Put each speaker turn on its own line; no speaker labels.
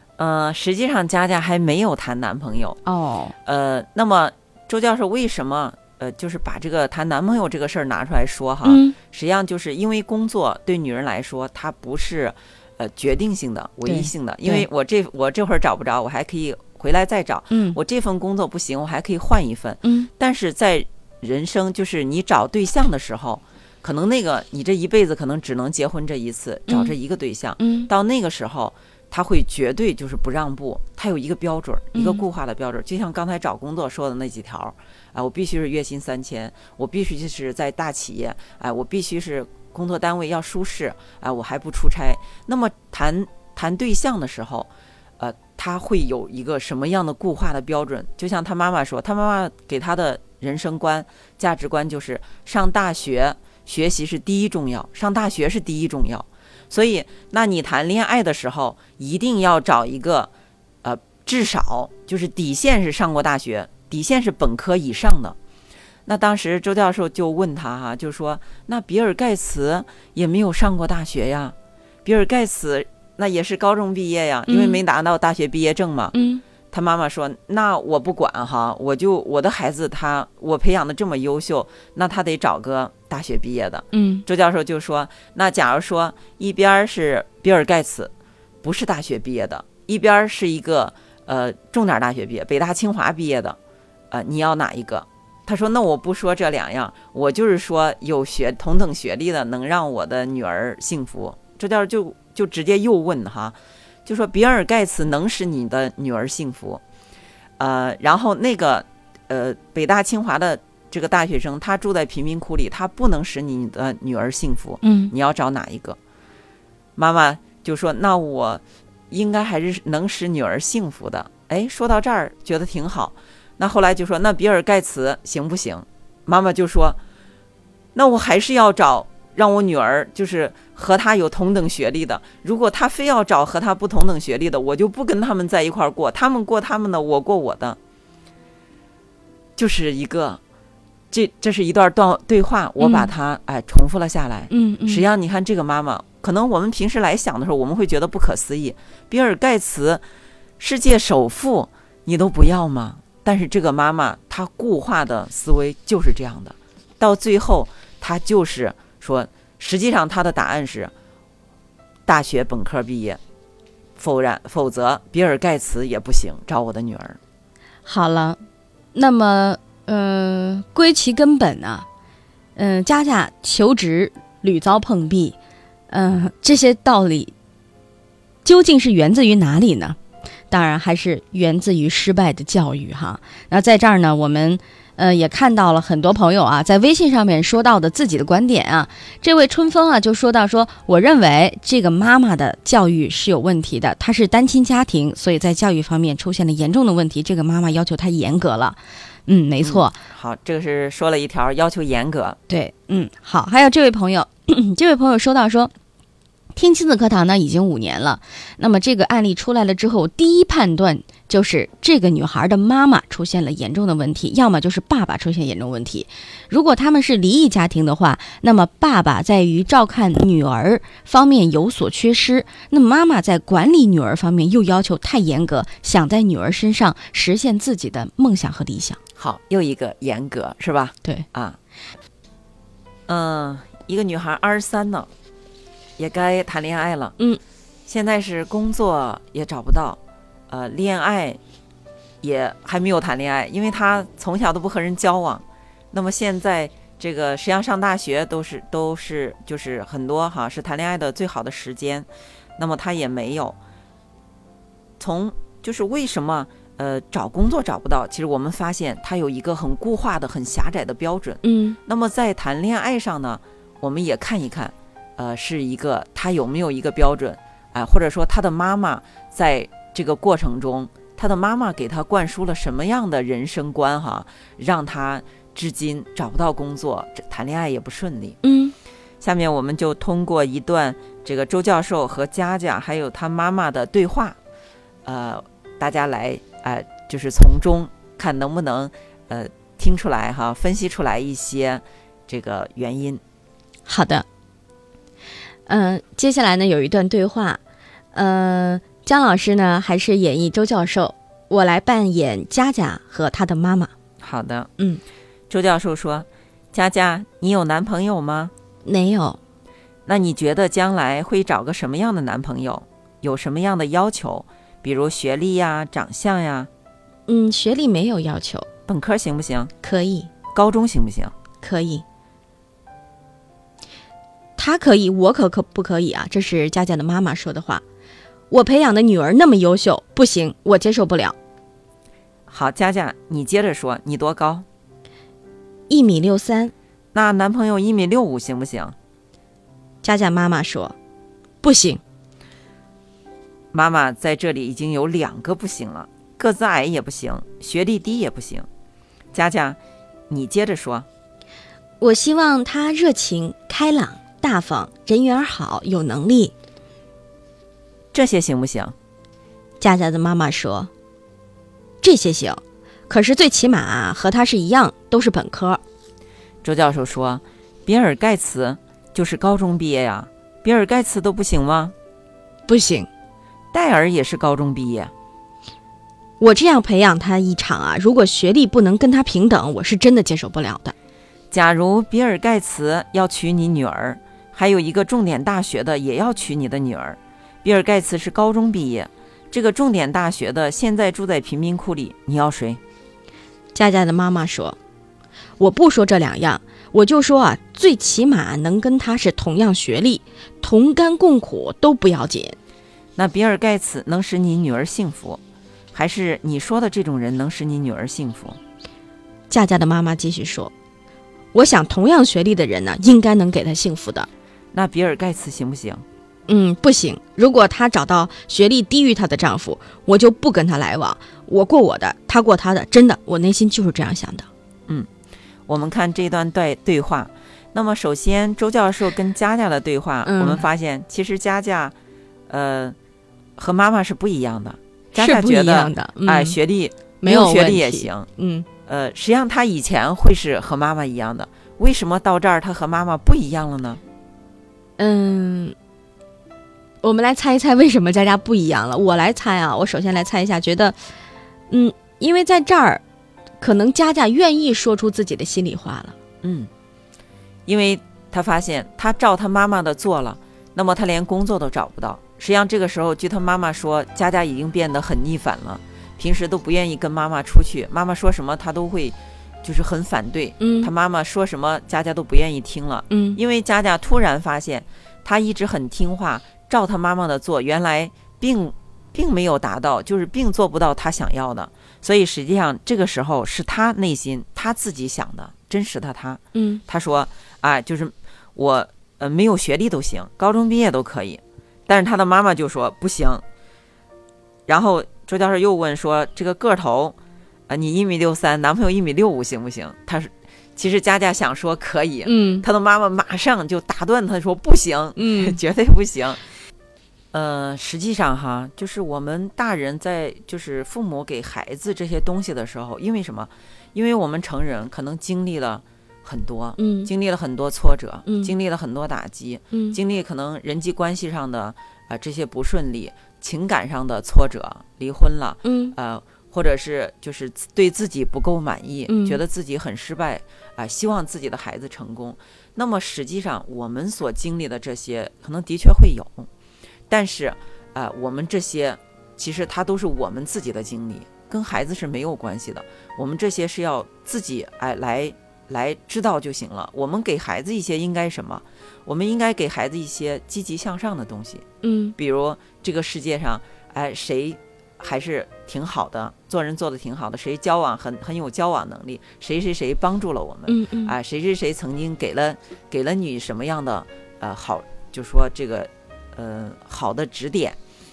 呃，实际上佳佳还没有谈男朋友，
哦，
呃，那么周教授为什么呃就是把这个谈男朋友这个事儿拿出来说哈？
嗯
实际上就是因为工作对女人来说，它不是呃决定性的、唯一性的。因为我这我这会儿找不着，我还可以回来再找；
嗯
我这份工作不行，我还可以换一份。
嗯，
但是在人生，就是你找对象的时候，可能那个你这一辈子可能只能结婚这一次，找这一个对象。
嗯
到那个时候，他会绝对就是不让步，他有一个标准儿，一个
嗯
固化的标准儿。就像刚才找工作说的那几条儿，啊，我必须是月薪三千，我必须是在大企业，哎、我必须是工作单位要舒适，哎、我还不出差。那么谈谈对象的时候，呃，他会有一个什么样的固化的标准？就像他妈妈说，他妈妈给他的人生观、价值观就是上大学学习是第一重要，上大学是第一重要。所以，那你谈恋爱的时候，一定要找一个，呃，至少就是底线是上过大学，底线是本科以上的。那当时周教授就问他哈、就说那比尔盖茨也没有上过大学呀，比尔盖茨那也是高中毕业呀，因为
嗯
没拿到大学毕业证嘛。
嗯
他妈妈说：“那我不管哈，我就我的孩子他我培养的这么优秀，那他得找个大学毕业的。”
嗯
周教授就说：“那假如说一边儿是比尔盖茨，不是大学毕业的，一边儿是一个呃重点儿大学毕业，北大清华毕业的，呃，你要哪一个？”他说：“那我不说这两样，我就是说有学同等学历的能让我的女儿幸福。”周教授就就直接又问哈，就说比尔盖茨能使你的女儿幸福，呃，然后那个呃北大清华的这个大学生，他住在贫民窟里，他不能使你的女儿幸福，
嗯
你要找哪一个？妈妈就说：“那我应该还是能使女儿幸福的。”哎，说到这儿觉得挺好。那后来就说：“那比尔盖茨行不行？”妈妈就说：“那我还是要找让我女儿就是和他有同等学历的。如果他非要找和他不同等学历的，我就不跟他们在一块儿过，他们过他们的，我过我的。”就是一个，这这是一段段对话，我把
嗯
它、哎重复了下来。
嗯嗯，
实际上，你看这个妈妈，可能我们平时来想的时候，我们会觉得不可思议。比尔盖茨，世界首富，你都不要吗？但是这个妈妈，她固化的思维就是这样的，到最后，她就是说，实际上她的答案是大学本科毕业，否然否则比尔盖茨也不行，找我的女儿。
好了，那么呃，归其根本呢、嗯、佳佳求职屡遭碰壁，嗯、这些道理究竟是源自于哪里呢？当然还是源自于失败的教育哈。那在这儿呢，我们呃也看到了很多朋友啊，在微信上面说到的自己的观点啊。这位春风啊就说到说，我认为这个妈妈的教育是有问题的，她是单亲家庭，所以在教育方面出现了严重的问题。这个妈妈要求太严格了，嗯，没错，
好，这个是说了一条要求严格，
对，嗯，好，还有这位朋友， 这位朋友说到说，听亲子课堂呢已经五年了，那么这个案例出来了之后，第一判断就是这个女孩的妈妈出现了严重的问题，要么就是爸爸出现严重问题。如果他们是离异家庭的话，那么爸爸在于照看女儿方面有所缺失，那么妈妈在管理女儿方面又要求太严格，想在女儿身上实现自己的梦想和理想。
好，又一个严格是吧？
对，
啊，嗯，一个女孩二十三呢，也该谈恋爱了。
嗯，
现在是工作也找不到，呃，恋爱也还没有谈恋爱，因为她从小都不和人交往。那么现在这个实际上上大学都是都是就是很多哈是谈恋爱的最好的时间，那么她也没有。从就是为什么呃找工作找不到，其实我们发现她有一个很固化的、很狭窄的标准。
嗯
那么在谈恋爱上呢，我们也看一看，呃，是一个他有没有一个标准，哎、或者说他的妈妈在这个过程中，他的妈妈给他灌输了什么样的人生观哈、让他至今找不到工作，这谈恋爱也不顺利。
嗯
下面我们就通过一段这个周教授和佳佳还有他妈妈的对话，呃，大家来啊、呃就是从中看能不能呃听出来哈，分析出来一些这个原因。
好的，嗯、接下来呢有一段对话，呃，姜老师呢还是演绎周教授，我来扮演佳佳和她的妈妈。
好的，
嗯，
周教授说：“佳佳，你有男朋友吗？
没有，
那你觉得将来会找个什么样的男朋友？有什么样的要求？比如学历呀、长相呀，
嗯，学历没有要求，
本科行不行？
可以，
高中行不行？
可以。他可以，我可可不可以啊？这是佳佳的妈妈说的话。我培养的女儿那么优秀，不行，我接受不了。
好，佳佳，你接着说，你多高？
一米六三，
那男朋友一米六五行不行？
佳佳妈妈说，不行。
妈妈在这里已经有两个不行了，个子矮也不行，学历低也不行。佳佳，你接着说。
我希望他热情、开朗、大方，人缘好，有能力。
这些行不行？
佳佳的妈妈说，这些行，可是最起码啊和他是一样，都是本科。
周教授说，比尔盖茨就是高中毕业呀、比尔盖茨都不行吗？
不行，
戴尔也是高中毕业，
我这样培养他一场啊，如果学历不能跟他平等，我是真的接受不了的。
假如比尔盖茨要娶你女儿，还有一个重点大学的也要娶你的女儿。比尔盖茨是高中毕业，这个重点大学的现在住在贫民窟里，你要谁？
佳佳的妈妈说：“我不说这两样，我就说啊，最起码能跟他是同样学历，同甘共苦都不要紧。
那比尔盖茨能使你女儿幸福，还是你说的这种人能使你女儿幸福？”
佳佳的妈妈继续说：“我想同样学历的人呢，应该能给他幸福的。
那比尔盖茨行不行？
嗯，不行，如果她找到学历低于她的丈夫，我就不跟他来往，我过我的，他过他的，真的，我内心就是这样想的。
我们看这段对对话。那么，首先周教授跟佳佳的对话，
嗯
我们发现其实佳佳，呃，和妈妈是不一样的。佳佳
是不一
觉得，
样的，嗯、
哎，学历
没
有
有
学
问
历也
题，
行。
嗯。”
呃，实际上她以前会是和妈妈一样的，为什么到这儿她和妈妈不一样了呢？
嗯，我们来猜一猜为什么佳佳不一样了。我来猜啊，我首先来猜一下，觉得，嗯，因为在这儿，可能佳佳愿意说出自己的心里话了。
嗯，因为她发现她照她妈妈的做了，那么她连工作都找不到。实际上这个时候，据她妈妈说，佳佳已经变得很逆反了，平时都不愿意跟妈妈出去，妈妈说什么她都会就是很反对，
嗯
她妈妈说什么佳佳都不愿意听了。
嗯
因为佳佳突然发现，她一直很听话，照她妈妈的做，原来并并没有达到，就是并做不到她想要的。所以实际上这个时候是她内心她自己想的，真实的她。
嗯
她说啊，就是我呃没有学历都行，高中毕业都可以。但是她的妈妈就说不行。然后周教授又问说，这个个头，啊，你一米六三，男朋友一米六五行不行？她说，其实佳佳想说可以，
嗯
他的妈妈马上就打断他说：“不行，
嗯，
绝对不行。”呃，实际上哈，就是我们大人在就是父母给孩子这些东西的时候，因为什么？因为我们成人可能经历了很多，
嗯
经历了很多挫折，
嗯
经历了很多打击，
嗯
经历可能人际关系上的啊、呃这些不顺利，情感上的挫折，离婚了，
嗯
呃，或者是就是自对自己不够满意，
嗯
觉得自己很失败啊、希望自己的孩子成功。那么实际上我们所经历的这些，可能的确会有，但是啊、我们这些其实它都是我们自己的经历，跟孩子是没有关系的。我们这些是要自己哎、来。来知道就行了。我们给孩子一些应该什么？我们应该给孩子一些积极向上的东西。
嗯
比如这个世界上，哎，谁还是挺好的，做人做的挺好的，谁交往很很有交往能力，谁谁谁帮助了我们，
嗯嗯
啊，谁谁谁曾经给了给了你什么样的呃好，就说这个呃好的指点，